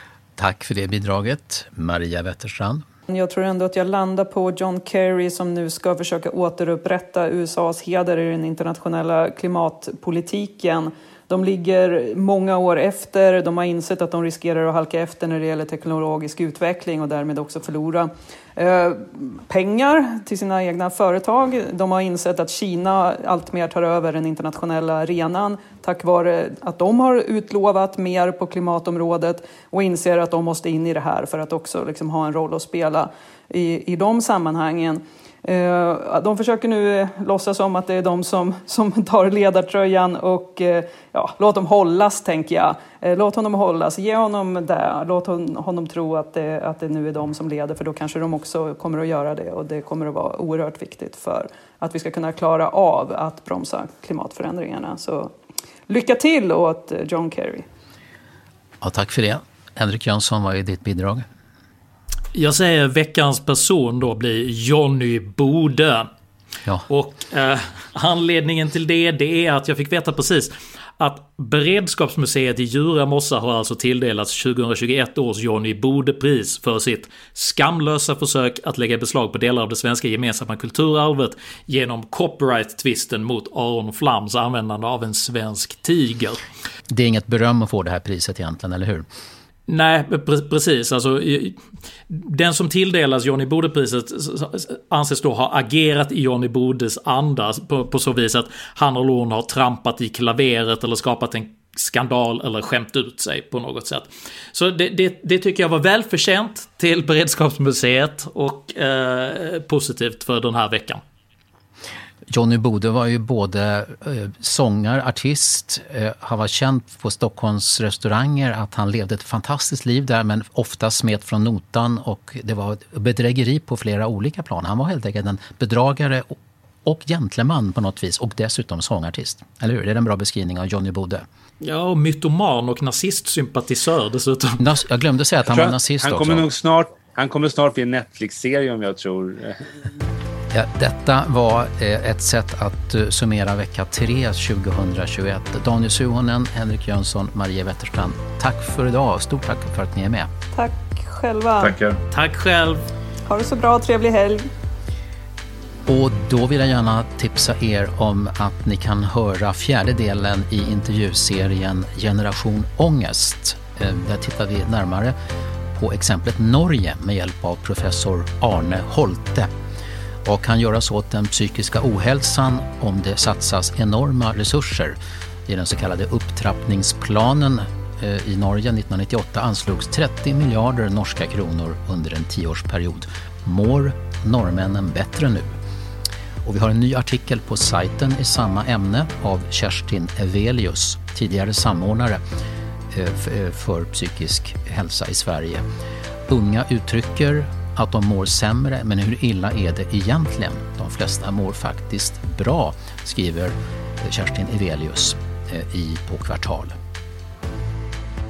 Tack för det bidraget. Maria Wetterstrand. Jag tror ändå att jag landar på John Kerry som nu ska försöka återupprätta USAs heder i den internationella klimatpolitiken. De ligger många år efter, de har insett att de riskerar att halka efter när det gäller teknologisk utveckling och därmed också förlora eh, pengar till sina egna företag. De har insett att Kina alltmer tar över den internationella arenan tack vare att de har utlovat mer på klimatområdet och inser att de måste in i det här för att också liksom ha en roll att spela i, i de sammanhangen. Eh, de försöker nu eh, låtsas som att det är de som, som tar ledartröjan och eh, ja, låt dem hållas, tänker jag. Låt honom hållas, ge honom det, låt honom tro att det, att det nu är de som leder, för då kanske de också kommer att göra det och det kommer att vara oerhört viktigt för att vi ska kunna klara av att bromsa klimatförändringarna. Så lycka till åt John Kerry. Ja, tack för det. Henrik Jönsson, vad är ditt bidrag? Jag säger veckans person då blir Johnny Bode. Ja. Och eh, anledningen till det, det är att jag fick veta precis att Beredskapsmuseet i Djura Mossa har alltså tilldelats 2021 års Johnny Bode-pris för sitt skamlösa försök att lägga beslag på delar av det svenska gemensamma kulturarvet genom copyright-tvisten mot Aron Flams användande av en svensk tiger. Det är inget beröm att få det här priset egentligen, eller hur? Nej, precis. Alltså, den som tilldelas Johnny Bode-priset anses då ha agerat i Johnny Bodes anda på, på så vis att han eller hon har trampat i klaveret eller skapat en skandal eller skämt ut sig på något sätt. Så det, det, det tycker jag var välförtjänt till Beredskapsmuseet och eh, positivt för den här veckan. Johnny Bode var ju både eh, sångare, artist, eh, han var känd på Stockholms restauranger att han levde ett fantastiskt liv där men ofta smet från notan och det var bedrägeri på flera olika plan. Han var helt enkelt en bedragare och gentleman på något vis och dessutom sångartist. Eller hur? Det är en bra beskrivning av Johnny Bode. Ja, och mytoman och nazistsympatisör dessutom. Nas jag glömde säga att han var nazist han också. Kommer nog snart, han kommer snart bli en Netflix-serie om jag tror. Ja, detta var eh, ett sätt att eh, summera vecka 3 2021. Daniel Suhonen, Henrik Jönsson, Maria Wetterstrand. Tack för idag. Stort tack för att ni är med. Tack själva. Tackar. Tack själv. Ha det så bra. Trevlig helg. Och då vill jag gärna tipsa er om att ni kan höra fjärde delen i intervjuserien Generation Ångest. Eh, där tittar vi närmare på exemplet Norge med hjälp av professor Arne Holte. Vad kan göras åt den psykiska ohälsan om det satsas enorma resurser? I den så kallade upptrappningsplanen eh, i Norge 1998 anslogs 30 miljarder norska kronor under en tioårsperiod. Mår norrmännen bättre nu? Och vi har en ny artikel på sajten i samma ämne av Kerstin Evelius, tidigare samordnare eh, eh, för psykisk hälsa i Sverige. Unga uttrycker att de mår sämre, men hur illa är det egentligen? De flesta mår faktiskt bra, skriver Kerstin Evelius eh, i På Kvartal.